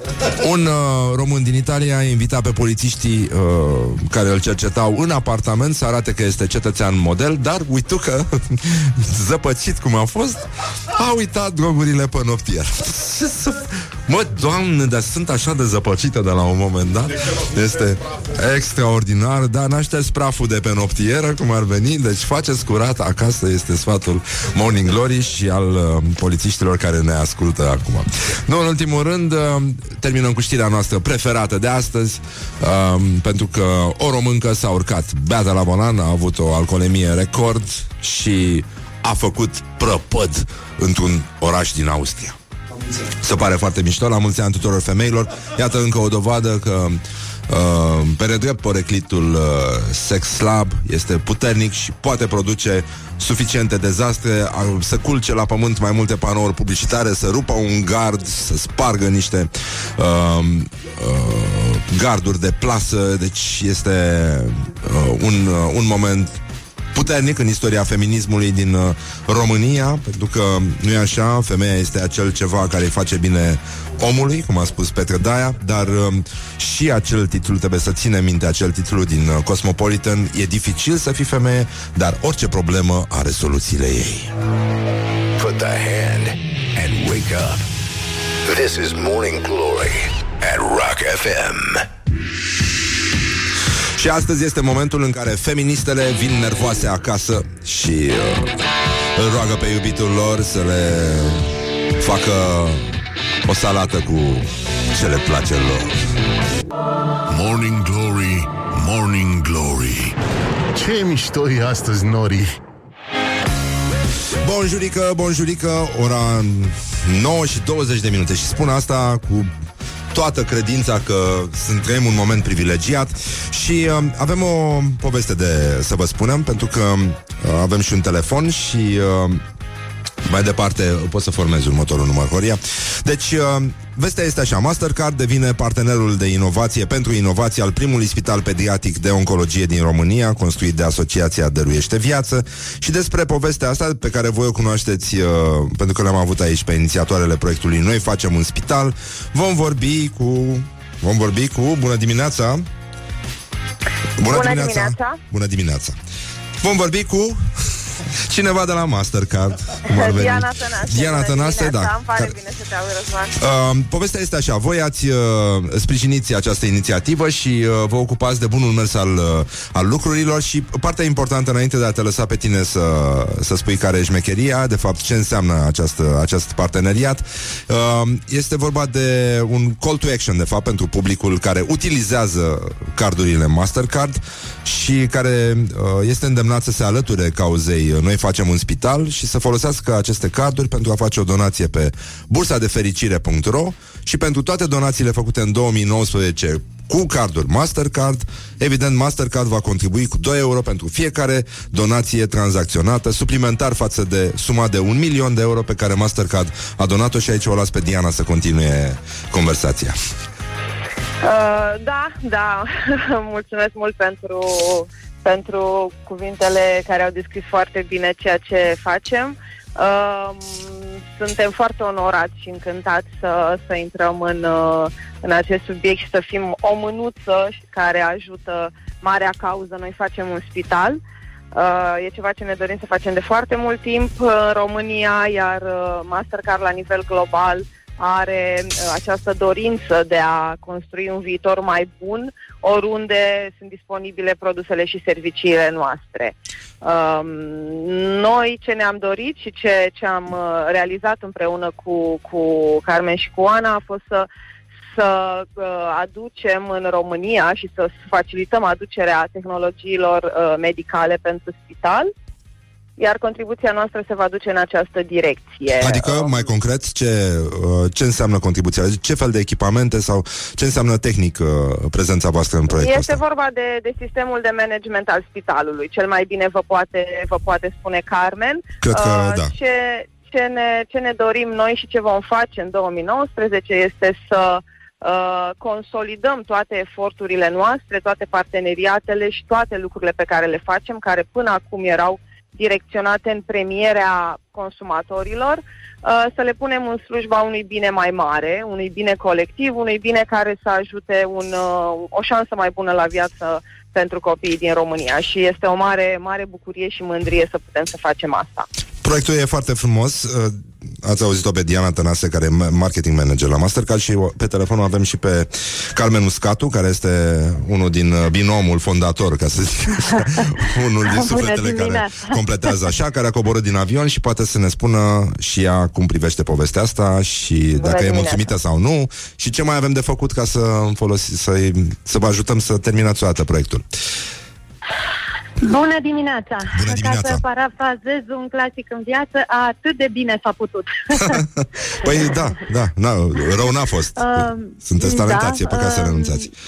Un uh, român din Italia a invitat pe polițiștii uh, care îl cercetau în apartament să arate că este cetățean model, dar uită că, zăpăcit cum a fost, a uitat drogurile pe noptier. Ce să... Mă, doamne, dar sunt așa de zăpăcită de la un moment dat. Este extraordinar, dar n-a șters praful de pe noptieră, cum ar veni, deci faceți curat acasă, este sfatul Morning Glory și al uh, polițiștilor care ne ascultă acum. Nu, în ultimul rând, uh, terminăm cu știrea noastră preferată de astăzi, uh, pentru că o româncă s-a urcat beata la volan, a avut o alcoolemie record și a făcut prăpăd într-un oraș din Austria. Se pare foarte mișto, la mulți ani tuturor femeilor. Iată încă o dovadă că Uh, pe redrept, poreclitul uh, sex slab este puternic și poate produce suficiente dezastre, uh, să culce la pământ mai multe panouri publicitare, să rupă un gard, să spargă niște uh, uh, garduri de plasă, deci este uh, un, uh, un moment puternic în istoria feminismului din uh, România, pentru că nu e așa, femeia este acel ceva care îi face bine omului, cum a spus Petre Daia, dar uh, și acel titlu trebuie să ține minte, acel titlu din uh, Cosmopolitan, e dificil să fii femeie, dar orice problemă are soluțiile ei. Put the hand and wake up. This is Morning Glory at Rock FM. Și astăzi este momentul în care feministele vin nervoase acasă și uh, îl roagă pe iubitul lor să le facă o salată cu ce le place lor. Morning Glory, Morning Glory Ce mișto e astăzi, Nori Bonjurică, bonjurică, ora 9 și 20 de minute și spun asta cu toată credința că sunt trăim un moment privilegiat și uh, avem o poveste de să vă spunem, pentru că uh, avem și un telefon și uh, mai departe pot să formez următorul număr, Horia. Deci, uh, vestea este așa. Mastercard devine partenerul de inovație pentru inovație al primului spital pediatric de oncologie din România, construit de Asociația Dăruiește Viață. Și despre povestea asta, pe care voi o cunoașteți, uh, pentru că le-am avut aici pe inițiatoarele proiectului Noi facem un spital, vom vorbi cu... Vom vorbi cu... Bună dimineața! Bună dimineața! Bună dimineața! Vom vorbi cu cineva de la Mastercard. Cum ar veni. Diana Tănase. Diana Tănase, da. Îmi pare Care- bine să te aud, Răzvan. Uh, povestea este așa, voi ați uh, sprijiniți această inițiativă și uh, vă ocupați de bunul mers al, uh, al lucrurilor și partea importantă înainte de a te lăsa pe tine să, să spui care e șmecheria, de fapt ce înseamnă această, acest parteneriat, uh, este vorba de un call to action, de fapt, pentru publicul care utilizează cardurile Mastercard și care uh, este îndemnat să se alăture cauzei uh, Noi facem un spital și să folosească aceste carduri pentru a face o donație pe bursa de fericire.ro și pentru toate donațiile făcute în 2019 cu carduri Mastercard, evident Mastercard va contribui cu 2 euro pentru fiecare donație tranzacționată, suplimentar față de suma de un milion de euro pe care Mastercard a donat-o și aici o las pe Diana să continue conversația. Uh, da, da, mulțumesc mult pentru, pentru cuvintele care au descris foarte bine ceea ce facem. Uh, suntem foarte onorați și încântați să, să intrăm în, uh, în acest subiect și să fim o mânuță care ajută marea cauză. Noi facem un spital. Uh, e ceva ce ne dorim să facem de foarte mult timp în România, iar uh, Mastercard la nivel global are uh, această dorință de a construi un viitor mai bun oriunde sunt disponibile produsele și serviciile noastre. Um, noi ce ne-am dorit și ce, ce am uh, realizat împreună cu, cu Carmen și cu Ana a fost să să uh, aducem în România și să facilităm aducerea tehnologiilor uh, medicale pentru spital iar contribuția noastră se va duce în această direcție. Adică, Uh, mai concret, ce, uh, ce înseamnă contribuția? Ce fel de echipamente sau ce înseamnă tehnic uh, prezența voastră în proiectul Este ăsta? vorba de, de sistemul de management al spitalului. Cel mai bine vă poate, vă poate spune Carmen. Cred că da. Ce, ce, ne, ce ne dorim noi și ce vom face în 2019 este să uh, consolidăm toate eforturile noastre, toate parteneriatele și toate lucrurile pe care le facem, care până acum erau direcționate în premierea consumatorilor, uh, să le punem în slujba unui bine mai mare, unui bine colectiv, unui bine care să ajute un, uh, o șansă mai bună la viață pentru copiii din România și este o mare, mare bucurie și mândrie să putem să facem asta. Proiectul e foarte frumos. Uh, Ați auzit-o pe Diana Tănase, care e ma- marketing manager la Mastercard și o- pe telefon o avem și pe Carmen Uscatu, care este unul din uh, binomul fondator, ca să zic așa, unul din Bună sufletele care dimineața! completează așa, care a coborât din avion și poate să ne spună și ea cum privește povestea asta și dacă e dimineața! mulțumită sau nu și ce mai avem de făcut ca să, folosi, să, să vă ajutăm să terminați o dată proiectul. Bună dimineața! Bună dimineața! Ca să parafrazez un clasic în viață, atât de bine s-a putut. Păi da, da, na, rău n-a fost. Uh, Sunteți talentați, da, e păcat să uh, renunțați.